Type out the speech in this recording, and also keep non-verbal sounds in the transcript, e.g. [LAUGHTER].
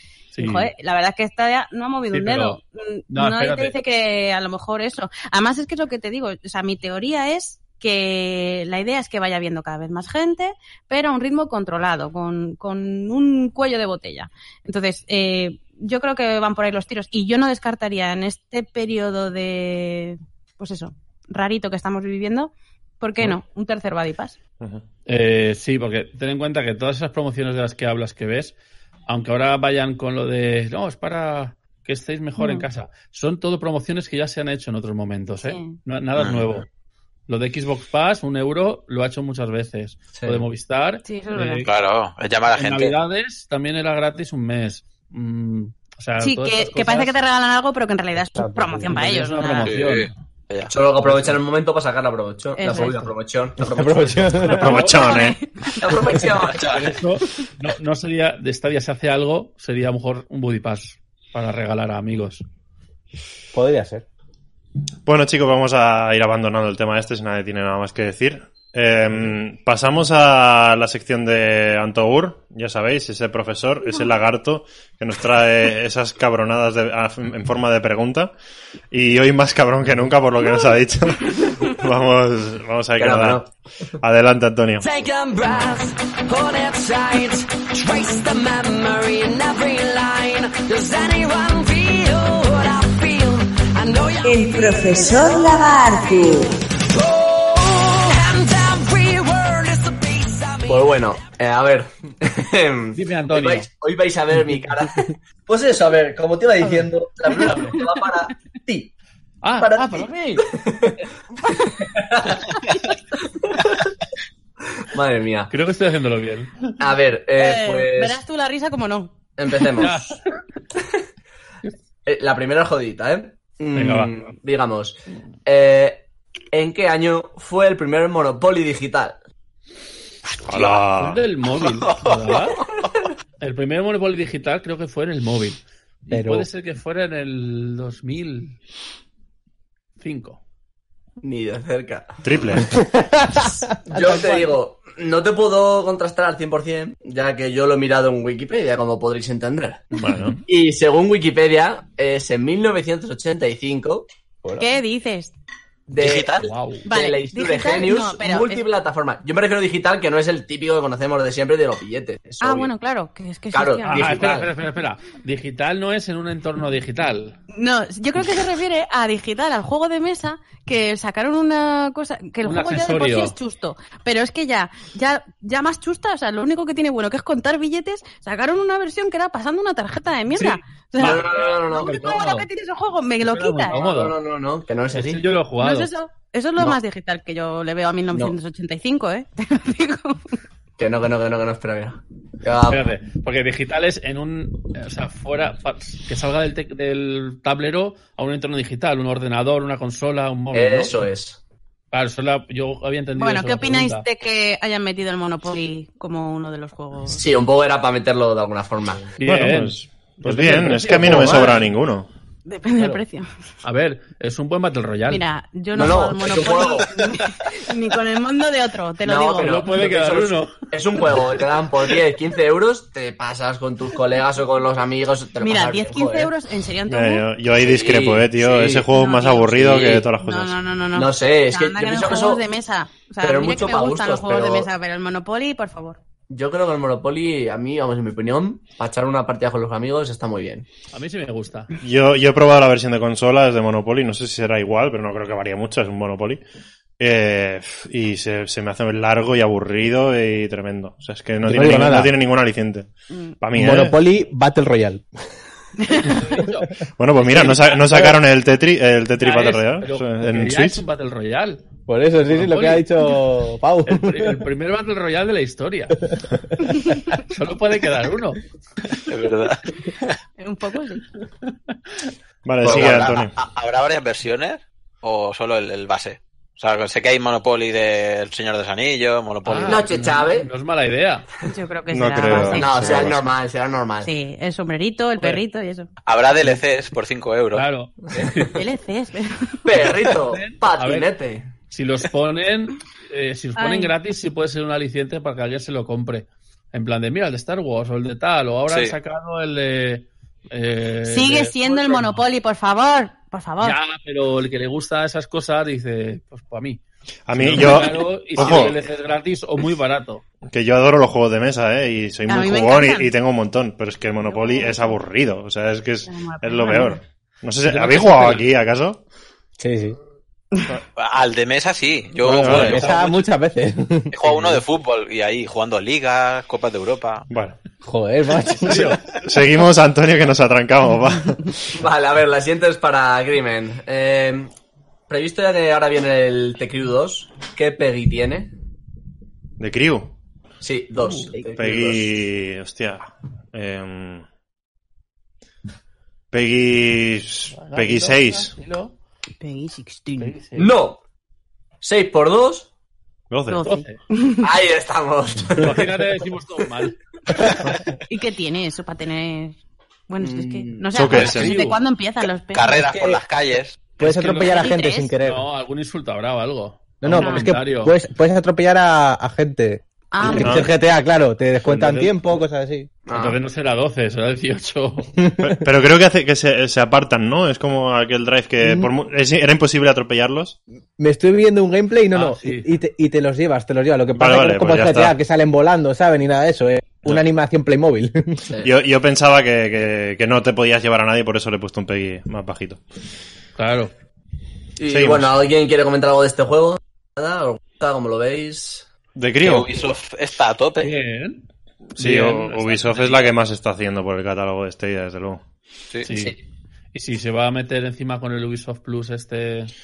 Sí. Y, joder, la verdad es que esta ya no ha movido Sí, un pero- dedo. Mm, No, No, Nadie espérate. te dice que a lo mejor eso. Además, es que es lo que te digo. O sea, mi teoría es que la idea es que vaya viendo cada vez más gente, pero a un ritmo controlado, con, con un cuello de botella. Entonces, eh, yo creo que van por ahí los tiros. Y yo no descartaría en este periodo de, pues eso, rarito que estamos viviendo, ¿por qué no? Un tercer Buddy Pass. Ujú. Eh, sí, porque ten en cuenta que todas esas promociones de las que hablas que ves, aunque ahora vayan con lo de no, es para que estéis mejor en Mm. casa, son todo promociones que ya se han hecho en otros momentos, ¿eh? Sí. No- nada Ah. nuevo. Lo de Xbox Pass, un euro, lo ha hecho muchas veces. Sí. Lo de Movistar, Sí, eso es eh, verdad. Claro, es llamar a la en gente. Navidades también era gratis un mes. Mm, o sea, Sí, todas que, esas que parece que cosas, te regalan algo, pero que en realidad es Exacto, promoción en para realidad ellos. es una nada. promoción. Sí, ya. Solo hay que aprovechar el momento para sacar la promoción. La, Eso es. promoción, la promoción. [LAUGHS] La promoción. [LAUGHS] Aprovecho. Aprovechón, ¿eh? La [LAUGHS] promoción. por eso no, no sería, de esta día se hace algo, sería a lo mejor un Buddy Pass para regalar a amigos. Podría ser. Bueno, chicos, vamos a ir abandonando el tema este si nadie tiene nada más que decir. Eh, pasamos a la sección de Antour, ya sabéis, ese profesor, ese lagarto que nos trae esas cabronadas de- a- en forma de pregunta. Y hoy más cabrón que nunca por lo que nos ha dicho. vamos, vamos a ver qué Claro, nos da. Adelante, Antonio. Take a breath, hold it tight. Trace the memory in every line. Does anyone feel what I feel? I know you El profesor Lagartu. Oh, and every word is a piece of me. Pues bueno, eh, a [LAUGHS] ver. Dime, Antonio. Hoy vais, hoy vais a ver mi [LAUGHS] cara. Pues eso, a ver, como te iba diciendo, la primera pregunta va para ti. Ah, Para ah, ti. para mí. Madre mía. Creo que estoy haciéndolo bien. A ver, eh, Eh, pues Verás tú la risa como no. Ya. empecemos. Eh, La primera jodita, ¿eh? Venga, va. Mm, Digamos, eh, ¿en qué año fue el primer Monopoly digital? Ah. Fue el del móvil, [LAUGHS] ¿verdad? El primer Monopoly digital creo que fue en el móvil. Y Pero- puede ser que fuera en el 2005. Ni de cerca. Triple. Yo te digo, no te puedo contrastar al 100%, ya que yo lo he mirado en Wikipedia, como podréis entender. Bueno, Y según Wikipedia, es en 1985 ¿Qué dices? de, Digital. Wow. de Vale, la historia de digital, Genius no, pero- multiplataforma. Yo me refiero a digital, que no es el típico que conocemos de siempre de los billetes. es Ah, obvio. bueno, claro, que es que Claro, existía. digital. Ah, espera, espera, espera, espera. Digital no es en un entorno digital. No, yo creo que se refiere a digital, al juego de mesa, que sacaron una cosa, que el Un juego ya de por sí accesorio. es chusto, pero es que ya, ya, ya más chusta, o sea, lo único que tiene bueno que es contar billetes, sacaron una versión que era pasando una tarjeta de mierda. O sea, No, no, no, no, no, ¿cómo no, te no. pago lo que tienes el juego? Me lo Era muy quitas. cómodo. no, no, no, no, que no es Ese así. yo lo he ¿No jugado. es eso? Eso es lo No. más digital que yo le veo a 1985, ¿eh? [LAUGHS] Te lo digo. Que no, que no, que no, que no, espera, mira. Ya, Espérate, porque digital es en un. eh, O sea, fuera. pa- Que salga del, tec- del tablero a un entorno digital, un ordenador, una consola, un móvil. ¿no? Eso es. Claro, eso la- yo había entendido. Bueno, eso, ¿qué la opináis pregunta. de que hayan metido el Monopoly como uno de los juegos? Sí, un poco era para meterlo de alguna forma. Bien. Bueno, pues, pues Depende del bien, es precio, que a mí no me juego sobra mal. ninguno. Depende del Claro. precio. A ver, es un buen Battle Royale. Mira, yo no, No, juego al no, es un Monopoly [LAUGHS] ni, ni con el mundo de otro, te lo No, digo. pero- No puede quedar eso es- uno. Es un juego, te dan por 10, 15 euros, te pasas con tus colegas o con los amigos. Te lo Mira, pasas 10, bien, 15 joder. euros, ¿en serio, Antonio? Eh, yo, yo ahí discrepo, eh, tío. sí. Ese juego es No, más tío, aburrido sí. que todas las No, cosas. no, no, no, no. No sé, es que Anda yo no pienso que juegos eso. de mesa. O sea, pero mira mucho que me pa' gustan gustos, los juegos de pero- mesa, pero el Monopoly, por favor. Yo creo que el Monopoly, a mí, vamos, en mi opinión, para echar una partida con los amigos está muy bien. A mí sí me gusta. Yo, yo he probado la versión de consolas de Monopoly, no sé si será igual, pero no creo que varía mucho, es un Monopoly. Eh, y se, se me hace largo y aburrido y tremendo. O sea, es que no, Yo no tiene, digo ningún, nada. no tiene ningún aliciente. Para mí, ¿eh? Monopoly Battle Royale. Bueno, pues mira, no, sa- no sacaron el Tetris el Tetri Ya Battle es, Royale pero- eso, pero en ya Es Switch. un Battle Royale. Por eso, sí, sí, lo que ha dicho Pau. El, pri- el primer Battle Royale de [LAUGHS] la historia. Solo puede quedar uno. [LAUGHS] Es verdad. Un poco sí. Vale, Pues sigue, ¿habrá, Antonio. ha- ¿Habrá varias versiones o solo el, el base? O sea, sé que hay Monopoly del Señor de los Anillos, Monopoly... Ah, de- Noche, Chávez. No es mala idea. Yo creo que No será creo. base. No, sí, será sí. normal, será normal. Sí, el sombrerito, el perrito y [LAUGHS] eso. Habrá DLCs por 5 euros. Claro. DLCs, pero... Perrito, [LAUGHS] A ver. patinete. Si los ponen, eh, si los ponen Ay. gratis, sí puede ser un aliciente para que alguien se lo compre. En plan de, mira, el de Star Wars o el de tal, o ahora Sí. han sacado el de. eh, Sigue de- siendo el Monopoly, por favor. Por favor. Ya, pero el que le gusta esas cosas dice, pues para mí. A mí, No, yo, claro, y si ojo, el DLC es gratis o muy barato. que yo adoro los juegos de mesa, ¿eh? Y soy A muy mí me jugón y, encantan. y tengo un montón, pero es que Monopoly es aburrido, o sea, es que es, es lo peor. No sé si, Yo ¿habéis creo que- jugado aquí, acaso? Sí, sí. Al de mesa sí. Yo Vale, juego- vale. yo Esa juego, pues, mucho- muchas veces. [LAUGHS] he jugado uno de fútbol y ahí jugando ligas, copas de Europa. Bueno, Joder, macho. [LAUGHS] seguimos, Antonio, que nos atrancamos, va. Vale, a ver, la siguiente es para Grimen. Eh, previsto ya que ahora viene el The Crew 2, ¿qué Peggy tiene? De Crew. Sí, dos. The Crew Peggy. Hostia. em, Peggy. Peggy 6. Peggy 16. 2. No. 6 por 2. 12. Doce. Ahí [LAUGHS] estamos. Imagínate, decimos todo mal. ¿Y qué tiene eso para tener...? Bueno, es que Mm, no sé ¿Eso qué ¿desde es, eh? cuándo empiezan los Peggy? Carreras por las calles. Puedes Es que atropellar no- a gente 23. sin querer. No, No, algún insulto habrá o algo. no, Algún es que comentario. puedes, puedes atropellar a, a gente. Ah, Es que no. el GTA, claro, te descuentan Entonces- tiempo, cosas así. Ah. Entonces no será 12, será 18. Pero, pero creo que hace que se, se apartan, ¿no? Es como aquel drive que por mu- es- era imposible atropellarlos. Me estoy viendo un gameplay y no, Ah, no. sí. Y, y te, y te los llevas, te los llevas. Lo que pasa Vale, es que vale, no es como pues el ya GTA, está. que salen volando, ¿saben? Ni nada de eso. eh. Una No. animación Playmobil. [LAUGHS] Yo, yo pensaba que, que- que no te podías llevar a nadie, por eso le he puesto un Peggy más bajito. Claro. Y Seguimos. bueno, ¿alguien quiere comentar algo de este juego? Nada, ¿os gusta? ¿Cómo lo veis? ¿De Que crío? Ubisoft está a tope. Bien. Sí, Bien, U- bastante Ubisoft es la que más está haciendo por el catálogo de este, desde luego. Sí. Y si se va a meter encima con el Ubisoft Plus este...